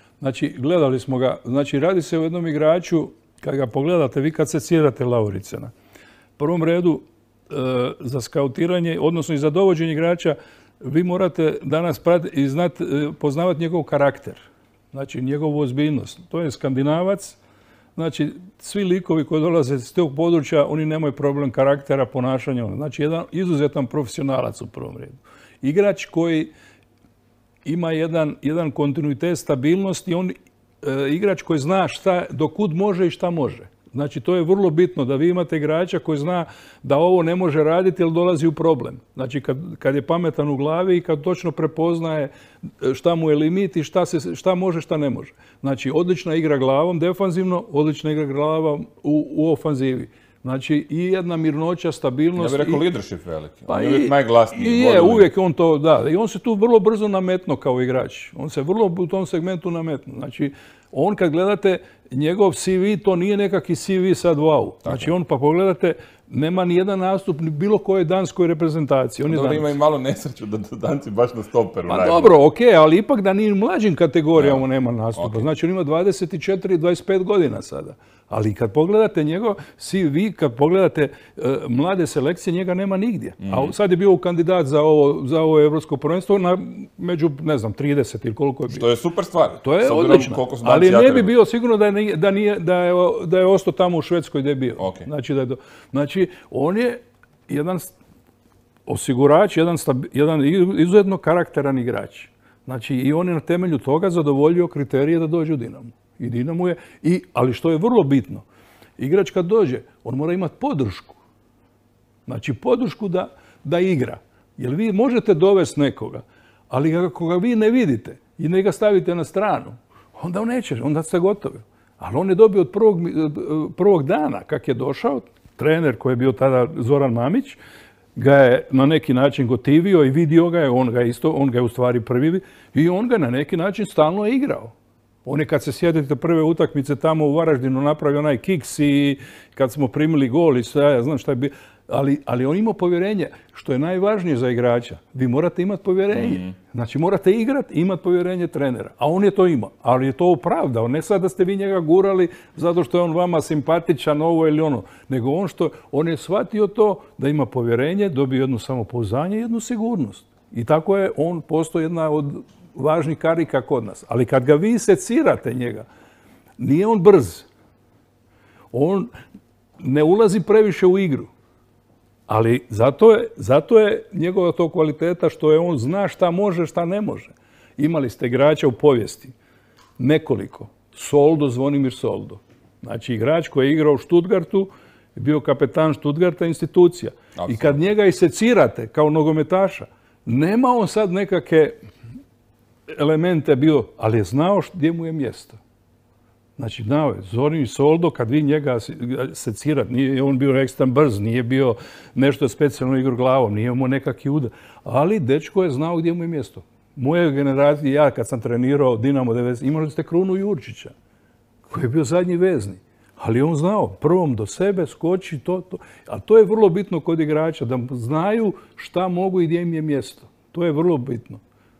Znači, gledali smo ga, znači radi se o jednom igraču, kad ga pogledate, vi kad se cijedate Lauricena, u prvom redu e, za skautiranje, odnosno i za dovođenje igrača, vi morate danas pratiti i znat, e, poznavati njegov karakter, znači njegovu ozbiljnost. To je skandinavac, znači svi likovi koji dolaze iz tog područja, oni nemaju problem karaktera, ponašanja. Znači, jedan izuzetan profesionalac u prvom redu. Igrač koji ima jedan, jedan kontinuitet, stabilnost i on e, igrač koji zna šta, do kud može i šta može. Znači, to je vrlo bitno da vi imate igrača koji zna da ovo ne može raditi jer dolazi u problem. Znači, kad, kad je pametan u glavi i kad točno prepoznaje e, šta mu je limit i šta, se, šta može, šta ne može. Znači, odlična igra glavom defanzivno, odlična igra glavom u, u ofanzivi. Znači, i jedna mirnoća, Ja stabilnost. bih rekao i- leadership veliki. pa On je i- uvijek najglasniji. I je, uvijek on to, da. I on se tu vrlo brzo nametno kao igrač. On se vrlo u tom segmentu nametno. Znači, on kad gledate njegov CV, to nije nekakvi CV sad wow. Znači, on pa pogledate, nema ni jedan nastup ni bilo kojoj danskoj reprezentaciji. On je Dobro, dan- ima i malo nesreću da da danci baš na stoperu. Pa dobro, ok, ali ipak da ni u mlađim kategorijama nema nastupa. Znači on ima 24 i 25 godina sada. Ali kad pogledate njegov CV, kad pogledate e, mlade selekcije, njega nema nigdje. Mhm. A sad je bio kandidat za ovo, za ovo evropsko prvenstvo na, među, ne znam, 30 ili koliko je bio. To je super stvar. To je odlično. Ali ne bi bio sigurno da, nije, da, nije, da, je, da je ostao tamo u Švedskoj gdje je bio. Znači, da je to, znači, on je jedan osigurač, jedan, jedan izuzetno karakteran igrač. Znači, i on je na temelju toga zadovoljio kriterije da dođe u Dinamo. I Dinamo je, i, ali što je vrlo bitno, igrač kad dođe, on mora imati podršku. Znači, podršku da, da igra. Jer vi možete dovesti nekoga, ali ako ga vi ne vidite i ne ga stavite na stranu, onda on neće, onda ste gotovi. Ali on je dobio od prvog, mi- prvog dana, kak je došao, trener koji je bio tada Zoran Mamić, ga je na neki način gotivio i vidio ga je, on ga je isto, on ga je u stvari prvi vi- i on ga na neki način stalno igrao. On je kad se sjetite prve utakmice tamo u Varaždinu napravio onaj kiks i kad smo primili gol i sve, ja znam šta je bio. Ali, ali on imao povjerenje, što je najvažnije za igrača. Vi morate imati povjerenje. Znači morate igrati i imati povjerenje trenera. A on je to imao. Ali je to opravdao. Ne sad da ste vi njega gurali zato što je on vama simpatičan, ovo ili ono. Nego on što, on je shvatio to da ima povjerenje, dobio jedno samopouzdanje i jednu sigurnost. I tako je on postao jedna od važnih karika kod nas. Ali kad ga vi secirate njega, nije on brz. On ne ulazi previše u igru. Ali zato je, zato je njegova to kvaliteta što je on zna šta može, šta ne može. Imali ste igrača u povijesti. Nekoliko. Soldo, Zvonimir Soldo. Znači igrač koji je igrao u Stuttgartu, je bio kapetan Stuttgarta institucija. I kad njega isecirate kao nogometaša, nema on sad nekakve elemente bio, ali je znao gdje mu je mjesto. Znači, znao je, Zorin Soldo, kad vi njega se- secirate, nije on bio ekstra brz, nije bio nešto specijalno igru glavom, nije imao nekakvi udar, ali dečko je znao gdje mu je mjesto. Moje generacije, ja kad sam trenirao Dinamo 90, imali ste Krunu Jurčića, koji je bio zadnji vezni. Ali on znao, prvom do sebe skoči to, to. A to je vrlo bitno kod igrača, da znaju šta mogu i gdje im je mjesto. To je vrlo bitno.